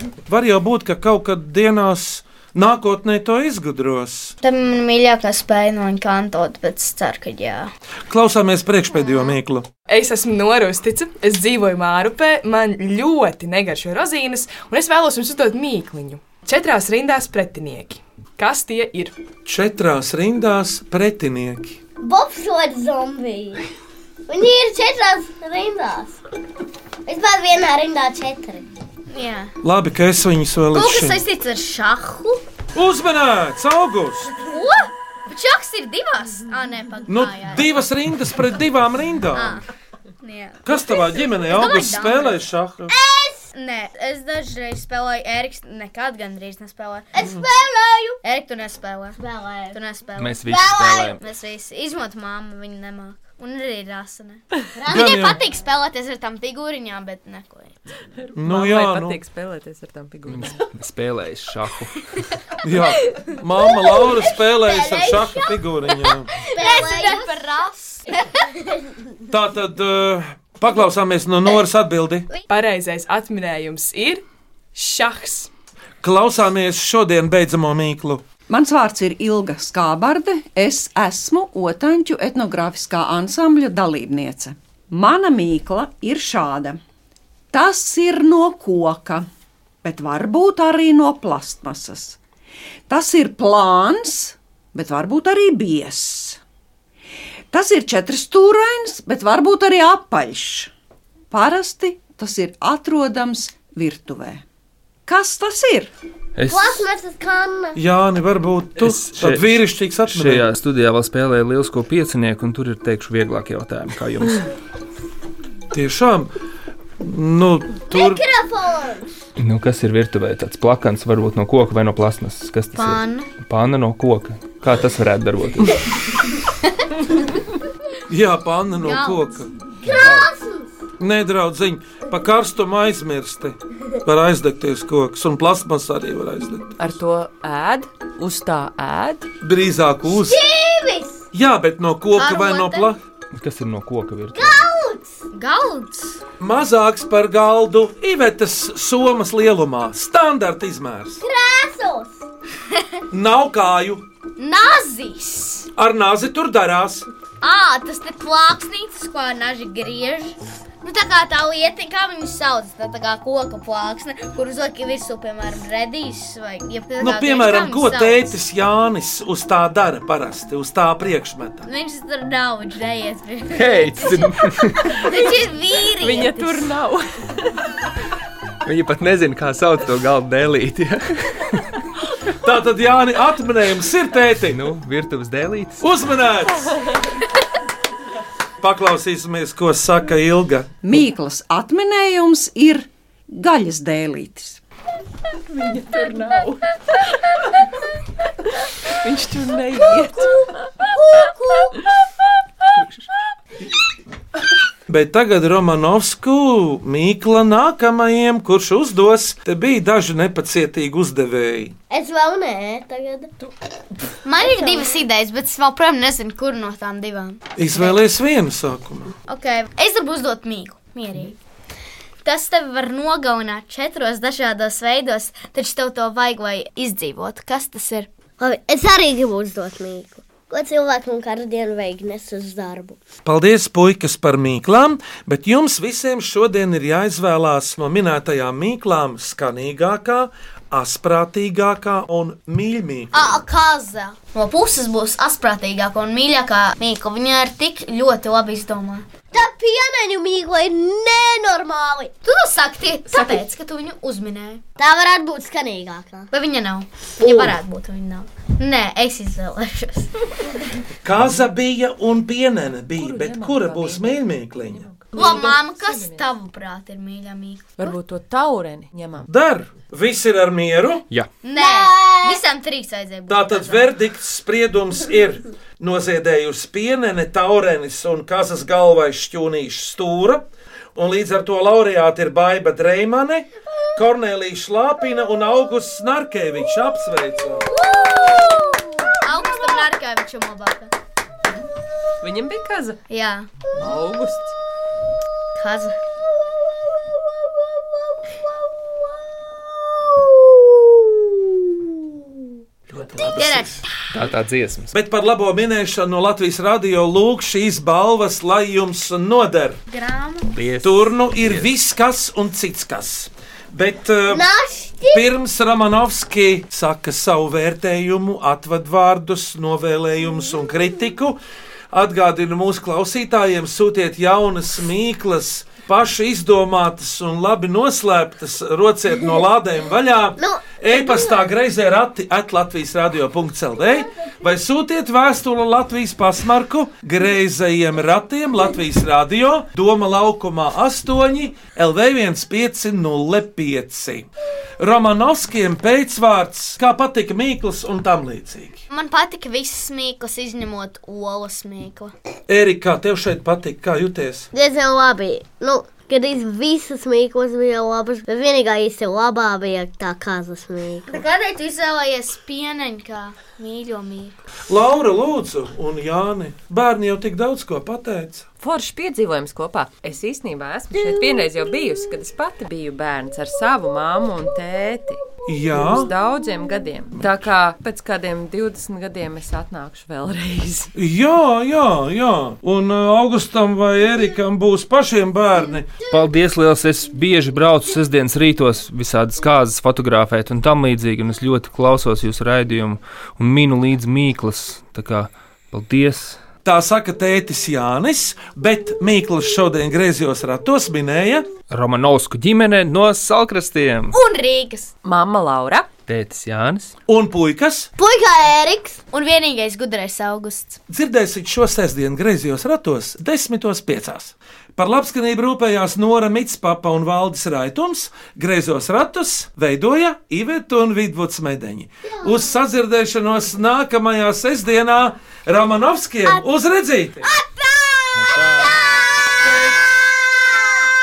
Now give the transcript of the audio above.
Var jau būt, ka kaut kad dienās nākotnē to izgudros. Tā man mīļākā spēja no viņa kantot, bet es ceru, ka jā. Klausāmies priekšpēdējo mīklu. Es esmu norūstīts, es dzīvoju Mārupē, man ļoti negaršo rozīnes, un es vēlos jums uzdot mīkliņu. Četrās rindās pretinieki. Kas tie ir? Četrās rindās pretinieki. Bobsoda zombija. Viņi ir četrās rindās. Vispār vienā rindā četri. Jā. Labi, ka es viņus vēl Kaut kas izšķiru. saistīts ar šahu. Uzmanīts, augusts! Ko? Čaks ir divas. Ā, nē, pagaidi. Nu, divas rindas pret divām rindām. Jā. Kas tavā ģimenē domāju, augusts Dāna. spēlē šādu? Es! Nē, es dažreiz spēlēju, Eriks nekad gandrīz nespēlēju. Es spēlēju! Erika, tu nespēlēji. Spēlēju. Tu nespēlēji. Mēs visi Spēlēju. spēlējam. Mēs visi izmot māmu, viņa nemāk. Un arī rāsane. jā. Viņai patīk spēlēties ar tām figūriņām, bet neko. Nu, Mammai jā, nu. patīk spēlēties ar tām figūrām. Spēlējis šahu. Jā, māma Laura spēlējas ar šādu figūriņu. Es tikai par rasi. Tā tad uh, paklausāmies no Noras atbildi. Pareizais atminējums ir šahs. Klausāmies šodien beidzamo mīklu. Mans vārds ir Ilga Skābarde. Es esmu Otāņu etnogrāfiskā ansambļa dalībniece. Mana mīkla ir šāda. Tas ir no koka, bet varbūt arī no plastmasas. Tas ir plāns, bet varbūt arī biezs. Tas ir četrstūrains, bet varbūt arī apaļš. Parasti tas ir atrodams virtuvē. Kas tas ir? Es- Plasmasas kanna. Jā, varbūt tas ir vīrišķīgs Šajā atšķirības. studijā vēl spēlēja lielisko piecinieku, un tur ir teikšu vieglāk jautājumi kā jums. Tiešām, nu, tur Mikrofons. Nu, kas ir virtuvē? Tāds plakans, varbūt no koka vai no plasmasas. Kas tas Panna. ir? Pāna no koka. Kā tas varētu darboties? jā, panna no Galds. koka. Krāsns. Nedraudziņ, pa karstumu aizmirsti. Var aizdegties koks, un plasmas arī var aizdegt. Ar to ēd, uz tā ēd. Drīzāk uz. Ķīvis. Jā, bet no koka vai no Karote. pla... Kas ir no koka virtuvē? Galds. Galds. mazāks par galdu Ivetas somas lielumā. Standarta izmērs. Krēsls, Nav kāju, Nazis! ar nāzi tur darās. Ā, tas te plāksnītis, ko naži griež. Nu, tā kā tā lieta, kā viņu sauc, tā, tā kā koka plāksne, kur uzliek virsū, piemēram, redīs vai jebkas. Nu, piemēram, ko tētis Jānis uz tā dara parasti, uz tā priekšmeta. Viņš tur nav, viņš neies pie Hei, tas ir- Viņš ir vīrietis. Viņa tur nav. Viņi pat nezina, kā sauc to galdu dēlīti. Ja? Tā tad Jāni atminējums ir tēti. Nu, virtuves dēlītis. Uzmanēts! Paklausīsimies, ko saka Ilga. Mīklas atminējums ir gaļas dēlītis. Viņa tur nav. Viņš tur neiet. Bet tagad Romanovsku mīkla nākamajam, kurš uzdos, te bija daži nepacietīgi uzdevēji. es vēl nē, tagad. Man ir divas idejas, bet es joprojām nezinu, kur no tām divām. Izvēlējies vienu sākumu. Okay. Es gribu uzdot mīklu, mierīgi. Tas tev var nogalināt četros dažādos veidos, taču tev to vajag, lai izdzīvotu. Kas tas ir? Labi, es arī gribu uzdot mīklu. Ko cilvēkam katru dienu vajag nes uz darbu? Paldies, puikas, par mīklām, bet jums visiem šodien ir jāizvēlās no minētajām mīklām skanīgākā, asprātīgākā un mīļākā. Ah, kaza. No puses būs asprātīgākā un mīļākā mīkla. Viņa ir tik ļoti labi izdomāta. Tā pienaņu mīkla ir nenormāli. Tu to saki tie- tāpēc, ka tu viņu uzminēji. Tā varētu būt skanīgākā. Vai viņa nav? Viņa varētu būt, viņa nav. Nē, es izvēlēšos. Kaza bija un pienene bija, bet kura būs mīļākā? Labi, māma, kas tavuprāt ir mīļā mīkla? Varbūt to taureni ņemam. Dar, viss ir ar mieru. Jā. Nē, visam trīs vajadzēja būt. Tātad verdikts spriedums ir noziedējusi pienene, taurenis un kazas galvais šķūnīša stūra. Un līdz ar to laureāti ir Baiba Dreimane, Kornelija Šlāpina un Augusts Narkevičs. Apsveicam! Augustam Nārkāvičam labāk. Viņam bija kaza. Jā, Augusts. kaza. Tā tā dziesma. Bet par labo minēšanu no Latvijas radio lūk šīs balvas, lai jums noder. Grāmatu. Paldies. Tur nu ir viss, kas un cits kas. Bet uh, Našķi! pirms Ramanovski saka savu vērtējumu, atvadvārdus, novēlējumus un kritiku, atgādinu mūsu klausītājiem, sūtiet jaunas mīklas. Paši izdomātas un labi noslēptas, rociet no lādēm vaļā. Nu, E-pastā greizē rati atlatvijas radio.cl. vai sūtiet vēstuli Latvijas pasmarku greizajiem ratiem Latvijas radio Doma laukumā 8 LV1505. Romanovskiem pēcvārds, kā patika Mīkls un tam līdzīgi. Man patika visas mīklas, izņemot olu smīklu. Erika, tev šeit patika, kā jūties? Diezgan labi. Nu, kad es visas mīklas bija labas, bet vienīgā īsti labā bija tā kazas mīkla. Kādēļ tu izvēlējies pieneņu kā mīļo mīklu? Laura, lūdzu, un Jāni. Bērni jau tik daudz ko pateica. Foršs piedzīvojums kopā. Es īstenībā esmu šeit vienreiz jau bijusi, kad es pati biju bērns ar savu māmu un tēti. Jā. Pirms daudziem gadiem. Tā kā pēc kādiem 20 gadiem es atnākšu vēlreiz. Jā, jā, jā. Un ā, Augustam vai Erikam būs pašiem bērni. Paldies, liels! Es bieži braucu sestdienas rītos, visādas kārtas fotografēt un tam līdzīgi, un es ļoti klausos jūsu raidījumu un minu līdz mīklas. Tā kā paldies! Tā saka tētis Jānis, bet Mīkls šodien griezījos ratos minēja. Romanovsku ģimene no Salkrastiem! Un Rīgas. Mama Laura. Tētis Jānis. Un puikas Puika Eriks. Un vienīgais gudrais augusts. dzirdēsiet šo sestdienu griezījos ratos 10.5. Par labskanību rūpējās Nora Mitspapa un Valdis Raitums, griezos ratus veidoja Iveta un Vidvuds Medeņi. Uz sadzirdēšanos nākamajā sestdienā Romanovskiem uzredzīti!